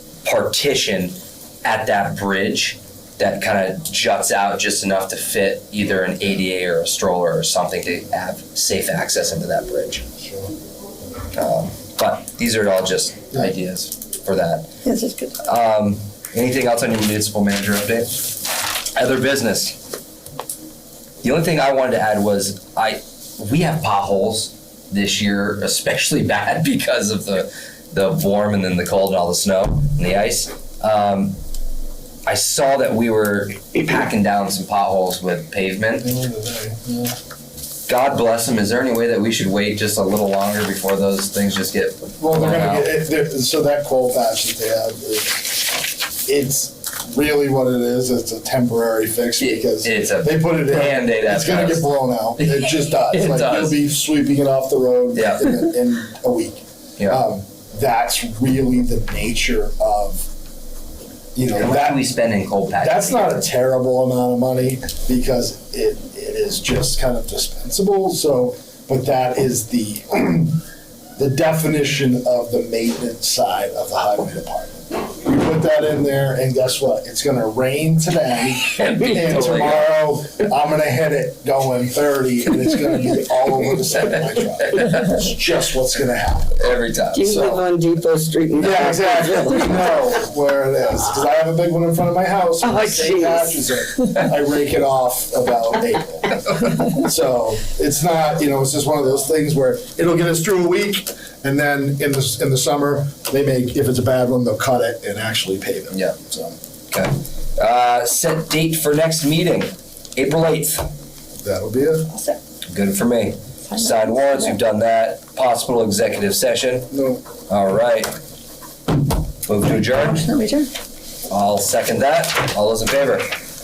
partition at that bridge that kind of juts out just enough to fit either an ADA or a stroller or something to have safe access into that bridge. Um, but these are all just ideas for that. This is good. Um, anything else on your municipal manager update? Other business? The only thing I wanted to add was I, we have potholes this year especially bad because of the, the warm and then the cold and all the snow and the ice. Um, I saw that we were packing down some potholes with pavement. God bless them. Is there any way that we should wait just a little longer before those things just get? Well, Wow. they're gonna get, it- they're- so that coal patch that they have, it- it's really what it is, it's a temporary fix because It's a they put it in, band-aid. at it's gonna best. get blown out, it just does, It like does. you'll be sweeping it off the road Yeah. in, in a week. Yeah. Um, That's really the nature of, you know, How much that, do we spend in cold patches? That's not a terrible amount of money because it, it is just kind of dispensable. So, but that is the the definition of the maintenance side of the highway department. We put that in there, and guess what? It's going to rain today, And be and totally- tomorrow I'm going to hit it going 30, and it's going to be all over the side of my truck. It's just what's going to happen. Every time. Do you So- live on Depot Street? in Yeah, exactly. We know where it is because I have a big one in front of my house. and Oh, the same jeez. patch is in. I rake it off about April. so it's not, you know, it's just one of those things where it'll get us through a week, and then in the in the summer they make if it's a bad one they'll cut it and actually pave it. Yeah. So Okay. Uh, set date for next meeting, April 8th. that'll be it. Good for me. Signed warrants, we've done that. Possible executive session. No. All right. Move to adjourn. Let me turn. I'll second that. All those in favor?